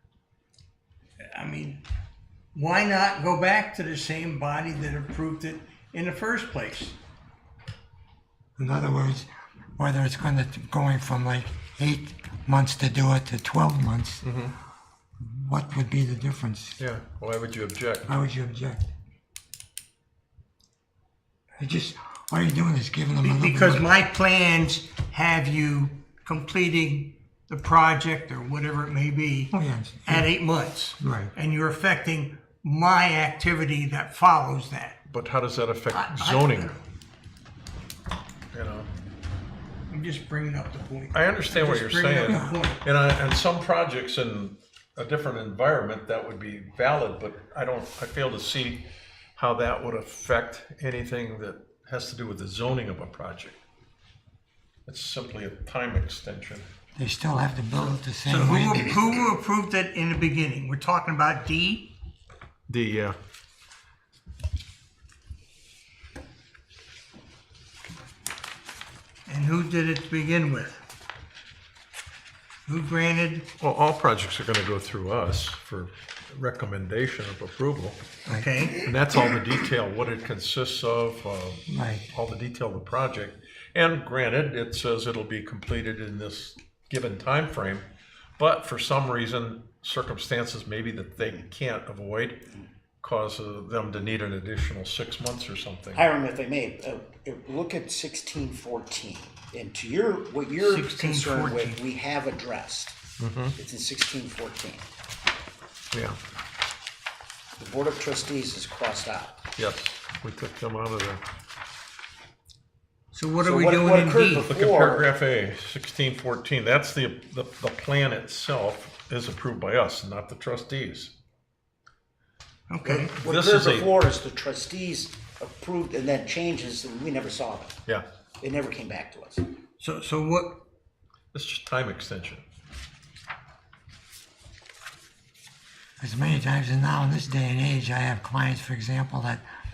I mean, why not go back to the same body that approved it in the first place? In other words, whether it's going to, going from like eight months to do it to 12 months, Mm-hmm. what would be the difference? Yeah, why would you object? How would you object? I just, all you're doing is giving them a little Because bit my plans have you completing the project or whatever it may be of plans. at eight months. Oh, Right. And you're affecting my activity that follows that. But how does that affect I- zoning? You know, I'm just bringing up the point. I understand what Just you're bringing up saying. the point. And I, and some projects in a different environment, that would be valid, but I don't, I fail to see how that would affect anything that has to do with the zoning of a project. It's simply a time extension. They still have to build it the So same who, way. who approved it in the beginning? We're talking about D? The, uh. And who did it to begin with? Who granted? Well, all projects are gonna go through us for recommendation of approval. Okay, And that's all the detail, what it consists of, uh, Right. all the detail of the project. And granted, it says it'll be completed in this given time frame, but for some reason, circumstances maybe that they can't avoid cause uh, them to need an additional six months or something. Hiram, if I may, uh, if- look at sixteen fourteen, and to your, what you're 16, concerned 14. with, we have addressed. Mm-hmm. It's in sixteen fourteen. Yeah, The Board of Trustees is crossed out. yes, we took them out of there. so what are So we what- doing what in occurred D? before- Look at paragraph A, sixteen fourteen, that's the, the, the plan itself is approved by us, not the trustees. Okay, What This occurred is a- before is the trustees approved and then changes, and we never saw it. Yeah, It never came back to us. so, so what, it's just time extension. As many times as now, in this day and age, I have clients, for example, that